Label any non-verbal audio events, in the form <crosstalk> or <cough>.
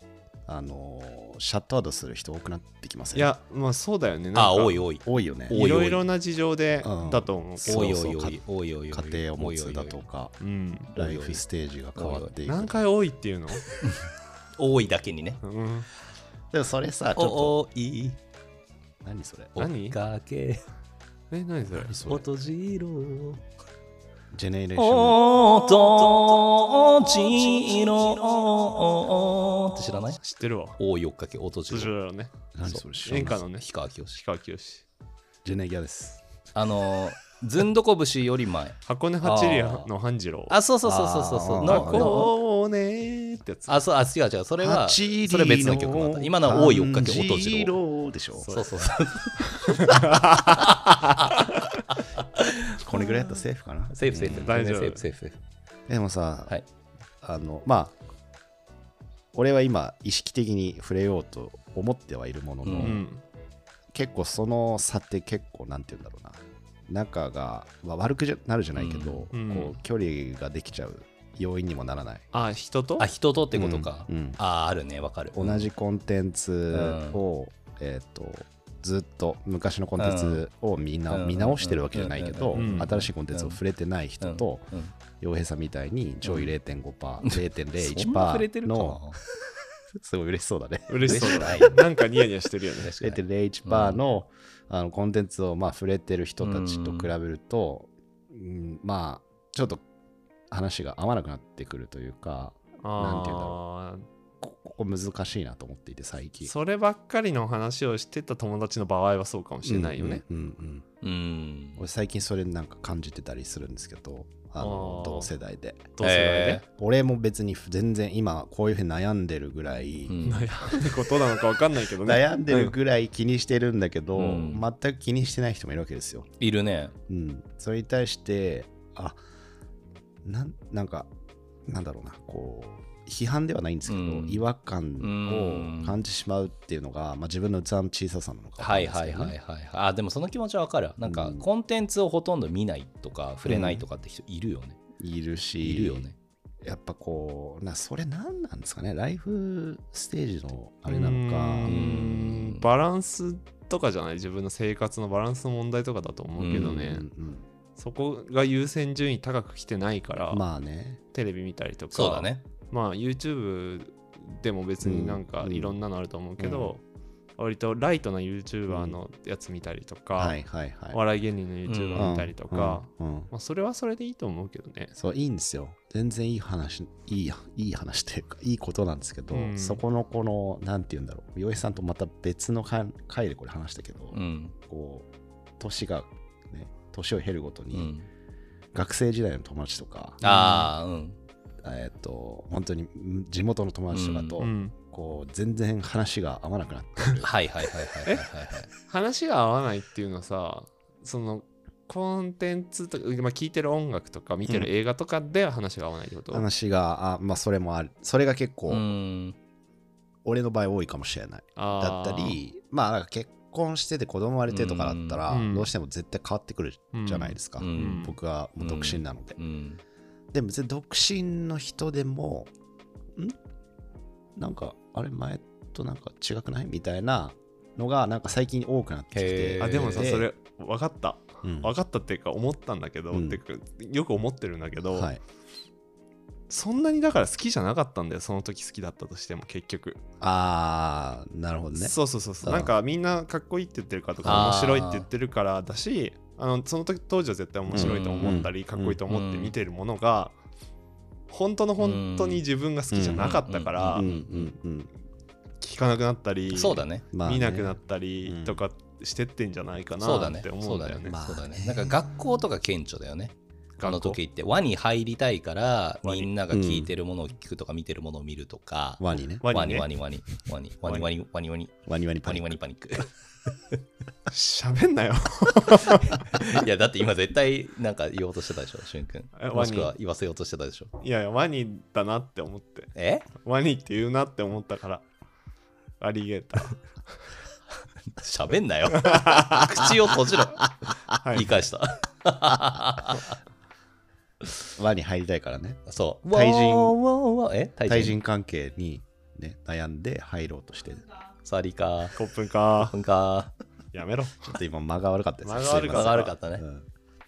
あのーシャットアウトする人多くなってきませんいやまあそうだよねなんかあ、多い多い。多いよね多いろいおいおろな事情でうんだと思うけど、多いそ多うそいう多い多い多い多い。家庭を持多ついだとかうん、おいおいライフステージが変わっていく何回多いっていうの、 <laughs> 多いだけにね。うん、でもそれさちょっとおおい何それお何追っかけえ何それ何それ音じろジェネレーション音じろって知らない知ってるわ多い追っかけ音そじちろらのね何それ知らない演歌のね氷川きよし氷川きよしジェネギャですあのずんどこ節より前箱根八里の半次郎あそうそうそうそうそうそうあーのの箱根ってやつあそうあ違う違うそれはそ八里れ別の曲また今のは多い追っかけ音じ半ろ郎でしょそうそうそうこれぐらいだったらセーフかなセーフセーフうん大丈夫セーフセーフセーフでもさはいあのまあ俺は今意識的に触れようと思ってはいるものの、ううん。結構その差って結構なんて言うんだろうな仲が、まあ、悪くじゃなるじゃないけど、うんこう距離ができちゃう要因にもならない。あ、人とあ、人とってことか。うんうんああ、あるね、わかる。同じコンテンツを、えっ、とずっと昔のコンテンツを見な、うん見直してるわけじゃないけど、うん新しいコンテンツを触れてない人とうんうん洋、平さんみたいに上位 0.5%0.01%、そんな触れてるかなのすごい嬉しそうだね嬉しそう嬉だしく。なんかニヤニヤしてるよ <laughs> ね。確かに0.01%の,、あのコンテンツをまあ触れてる人たちと比べると、うんまあちょっと話が合わなくなってくるというかなんて言うんだあこここ難しいなと思っていて最あ、近。そればっかりの話をしてた友達の場合はそうかもしれないよね。うんうんうん。俺最近それなんか感じてたりするんですけどあのあー同世代で同世代で。俺も別に全然今こういうふうに悩んでるぐらい、うん悩むことなのかわかんないけどね。悩んでるぐらい気にしてるんだけど、うん全く気にしてない人もいるわけですよ、いるね。うん、それに対してあなんなんかなんだろうなこう批判ではないんですけど、うん違和う感んを感じてしまうっていうのが、まあ、自分の器の小ささなのかわかはんいなですはけいどねはいはい。あ、でもその気持ちはわかる。なんか、うんコンテンツをほとんど見ないとか、触れないとかって人いるよね。いるしいるよね。やっぱこうなそれ何なんですかねライフステージのあれなのかうーんバランスとかじゃない自分の生活のバランスの問題とかだと思うけどね、うんうんそこが優先順位高く来てないから、うんまあねテレビ見たりとかそうだね。まあ YouTube でも別になんかうんいろんなのあると思うけど、割とライトな YouTuber のやつ見たりとか、はいはいはい笑い芸人のう YouTuber ん見たりとか、うんうんまあ、それはそれでいいと思うけどねそういいんですよ全然いい話いいいい話っていうかいいことなんですけど、うんそこのこのなんて言うんだろう洋平さんとまた別の回回でこれ話したけど、うん。こう年がね年を経るごとうに、ん。学生時代の友達とかああ、うん。えっと本当に地元の友達とかと、うんこう全然話が合わなくなってくるはいはいはいはいはい <laughs> はいはい。話が合わないっていうのはさそのコンテンツとか、まあ、聞いてる音楽とか見てる映画とかでは話が合わないってこと、話があまあそれもあるそれが結構、うん。俺の場合多いかもしれないだあーったりまあなんか結婚してて子供生まれてとかだったら、うんどうしても絶対変わってくるじゃないですか、うん僕はもう独身なので、うん。でも別に独身の人でもんなんかあれ前となんか違くないみたいなのがなんか最近多くなってきへてーあでもさでそれ分かったうん分かったっていうか思ったんだけど、うんってかよく思ってるんだけど、はい、そんなにだから好きじゃなかったんだよその時好きだったとしても結局、ああなるほどねそうそうそうそううんなんかみんなかっこいいって言ってるからとかあ面ー白いって言ってるからだしあのその時当時は絶対面白いと思ったり、かっこいいと思って見てるものが、本当の本当に自分が好きじゃなかったから、うんうんうん聞かなくなったりそうだね。まあね見なくなったりとかしてってんじゃないかそうなだっねて。思そううんだだよねね。まあねそうだね。なんか学校とか顕著だよね。学校あの時って輪に入りたいから輪みにんなが聞いてるものを聞くとか見てるものを見るとか。ワニねワワニニねワニワニワニワニワニワニワニワニワニワニパワニックニワニパニック。喋んなよ <laughs> いやだって今絶対なんか言おうとしてたでしょ、しゅんくんえ。もしくは言わせようとしてたでしょ。いやいやワニだなって思ってえワニって言うなって思ったからアリゲーター喋んなよ。口を閉じろ。はい言い返した。輪に入りたいからねそう。対人わーわーわーえ対人。対人関係に、ね、悩んで入ろうとしてるサリカ。コップンか <laughs> ほんか。やめろちょっと今間が悪かったです間が悪間が悪かっったたねう。ん